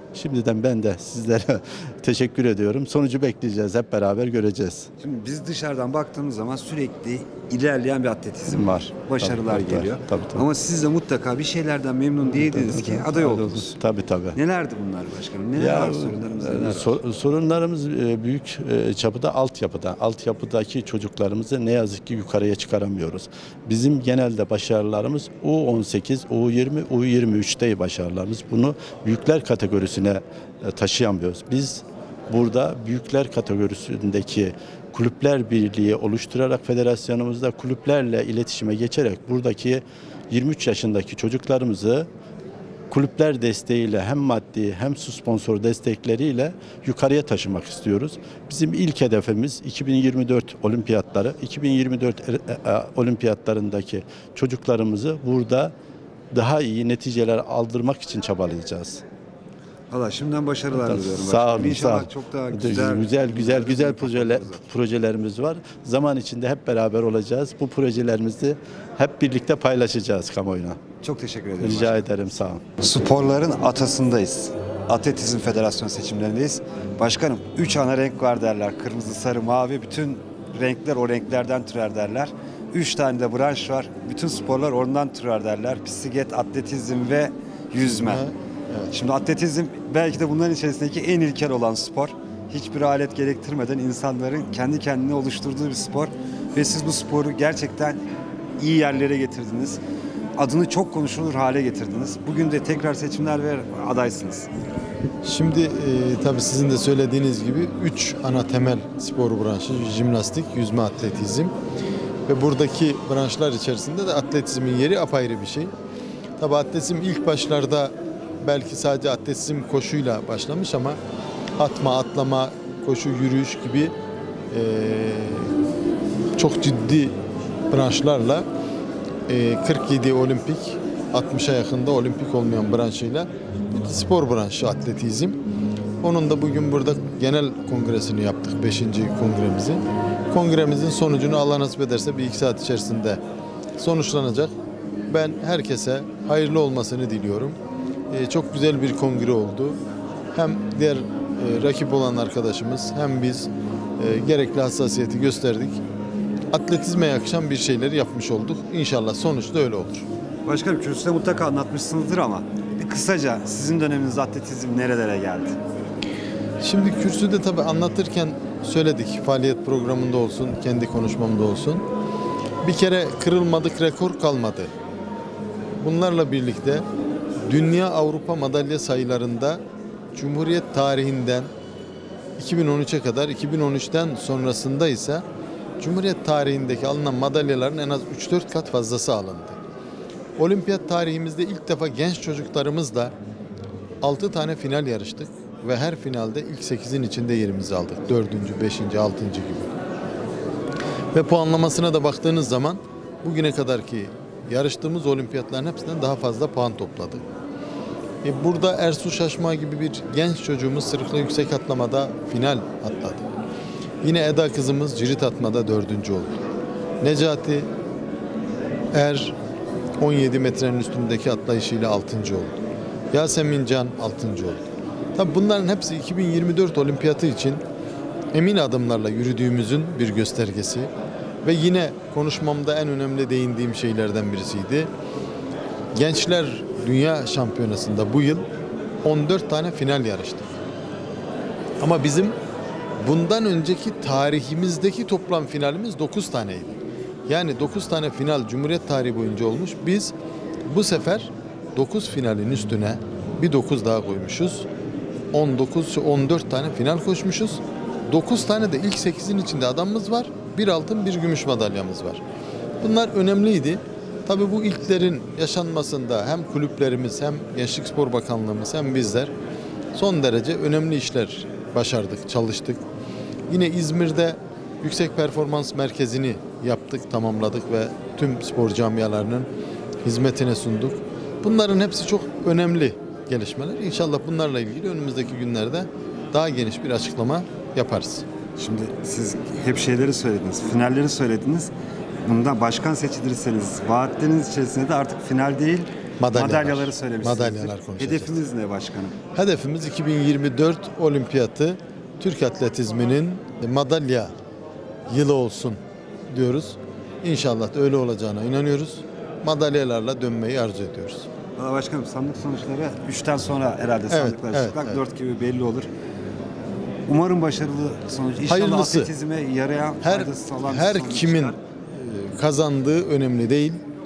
Şimdiden ben de sizlere teşekkür ediyorum. Sonucu bekleyeceğiz. Hep beraber göreceğiz. Şimdi biz dışarıdan baktığımız zaman sürekli ilerleyen bir atletizm var. Başarılar Tabii, tabii, geliyor. tabii, tabii. Ama siz de mutlaka bir şeylerden memnun değildiniz ki aday oldunuz. Tabii tabii. Nelerdi bunlar başkanım? Neler Ya, var sorunlarımız e, neler var? sor- sorunlarımız e, büyük e, çapıda altyapıda. Altyapıdaki çocuklarımızı ne yazık ki yukarıya çıkaramıyoruz. Bizim genelde başarılarımız U18, U20, U23'te başarılarımız. Bunu büyükler kategorisine taşıyamıyoruz. Biz burada büyükler kategorisindeki kulüpler birliği oluşturarak federasyonumuzda kulüplerle iletişime geçerek buradaki 23 yaşındaki çocuklarımızı kulüpler desteğiyle hem maddi hem su sponsor destekleriyle yukarıya taşımak istiyoruz. Bizim ilk hedefimiz 2024 olimpiyatları. 2024 e- e- olimpiyatlarındaki çocuklarımızı burada daha iyi neticeler aldırmak için çabalayacağız. Valla şimdiden başarılar diliyorum. Sağ başkanım. olun, İnşallah sağ olun. çok daha güzel güzel, güzel güzel, projeler, projelerimiz var. Zaman içinde hep beraber olacağız. Bu projelerimizi hep birlikte paylaşacağız kamuoyuna. Çok teşekkür ederim. Rica ederim sağ olun. Sporların atasındayız. Atletizm Federasyonu seçimlerindeyiz. Başkanım 3 ana renk var derler. Kırmızı, sarı, mavi. Bütün renkler o renklerden türer derler. 3 tane de branş var. Bütün sporlar ondan türer derler. Bisiklet, atletizm ve yüzme. Şimdi atletizm belki de bunların içerisindeki en ilkel olan spor. Hiçbir alet gerektirmeden insanların kendi kendine oluşturduğu bir spor. Ve siz bu sporu gerçekten iyi yerlere getirdiniz. Adını çok konuşulur hale getirdiniz. Bugün de tekrar seçimler ve adaysınız. Şimdi e, tabii sizin de söylediğiniz gibi üç ana temel spor branşı jimnastik, yüzme, atletizm ve buradaki branşlar içerisinde de atletizmin yeri apayrı bir şey. Tabii atletizm ilk başlarda belki sadece atletizm koşuyla başlamış ama atma, atlama, koşu, yürüyüş gibi e, çok ciddi branşlarla e, 47 olimpik 60'a yakında olimpik olmayan branşıyla spor branşı atletizm. Onun da bugün burada genel kongresini yaptık 5. kongremizi. Kongremizin sonucunu Allah nasip ederse bir iki saat içerisinde sonuçlanacak. Ben herkese hayırlı olmasını diliyorum. E, çok güzel bir kongre oldu. Hem diğer e, rakip olan arkadaşımız hem biz e, gerekli hassasiyeti gösterdik. Atletizme yakışan bir şeyleri yapmış olduk. İnşallah sonuçta öyle olur. Başkanım kürsüde mutlaka anlatmışsınızdır ama bir kısaca sizin döneminizde atletizm nerelere geldi? Şimdi kürsüde tabii anlatırken söyledik faaliyet programında olsun, kendi konuşmamda olsun. Bir kere kırılmadık rekor kalmadı. Bunlarla birlikte Dünya Avrupa madalya sayılarında Cumhuriyet tarihinden 2013'e kadar 2013'ten sonrasında ise Cumhuriyet tarihindeki alınan madalyaların en az 3-4 kat fazlası alındı. Olimpiyat tarihimizde ilk defa genç çocuklarımızla 6 tane final yarıştık ve her finalde ilk 8'in içinde yerimizi aldık. 4. 5. 6. gibi. Ve puanlamasına da baktığınız zaman bugüne kadarki yarıştığımız olimpiyatların hepsinden daha fazla puan topladık. E burada Ersu Şaşma gibi bir genç çocuğumuz sırıkla yüksek atlamada final atladı. Yine Eda kızımız cirit atmada dördüncü oldu. Necati Er 17 metrenin üstündeki atlayışıyla 6. oldu. Yasemin Can 6. oldu. Tabi bunların hepsi 2024 olimpiyatı için emin adımlarla yürüdüğümüzün bir göstergesi. Ve yine konuşmamda en önemli değindiğim şeylerden birisiydi. Gençler Dünya Şampiyonası'nda bu yıl 14 tane final yarıştık. Ama bizim bundan önceki tarihimizdeki toplam finalimiz 9 taneydi. Yani 9 tane final Cumhuriyet tarihi boyunca olmuş. Biz bu sefer 9 finalin üstüne bir 9 daha koymuşuz. 19 14 tane final koşmuşuz. 9 tane de ilk 8'in içinde adamımız var. Bir altın, bir gümüş madalyamız var. Bunlar önemliydi. Tabii bu ilklerin yaşanmasında hem kulüplerimiz hem Gençlik Spor Bakanlığımız hem bizler son derece önemli işler başardık, çalıştık. Yine İzmir'de Yüksek Performans Merkezi'ni yaptık, tamamladık ve tüm spor camialarının hizmetine sunduk. Bunların hepsi çok önemli gelişmeler. İnşallah bunlarla ilgili önümüzdeki günlerde daha geniş bir açıklama yaparız. Şimdi siz hep şeyleri söylediniz, finalleri söylediniz. Bunda başkan seçilirseniz vaatleriniz içerisinde de artık final değil Madalyalar. madalyaları söylemişsiniz. Madalyalar konuşacağız. Hedefimiz ne başkanım? Hedefimiz 2024 olimpiyatı Türk atletizminin madalya yılı olsun diyoruz. İnşallah da öyle olacağına inanıyoruz. Madalyalarla dönmeyi arzu ediyoruz. Valla başkanım sandık sonuçları 3'ten sonra herhalde Evet, sandıklar evet, çıkacak. evet. 4 gibi belli olur. Umarım başarılı sonuç. İnşallah Hayırlısı. atletizme yarayan, Her faydası olan bir her kimin çıkar. Kazandığı önemli değil.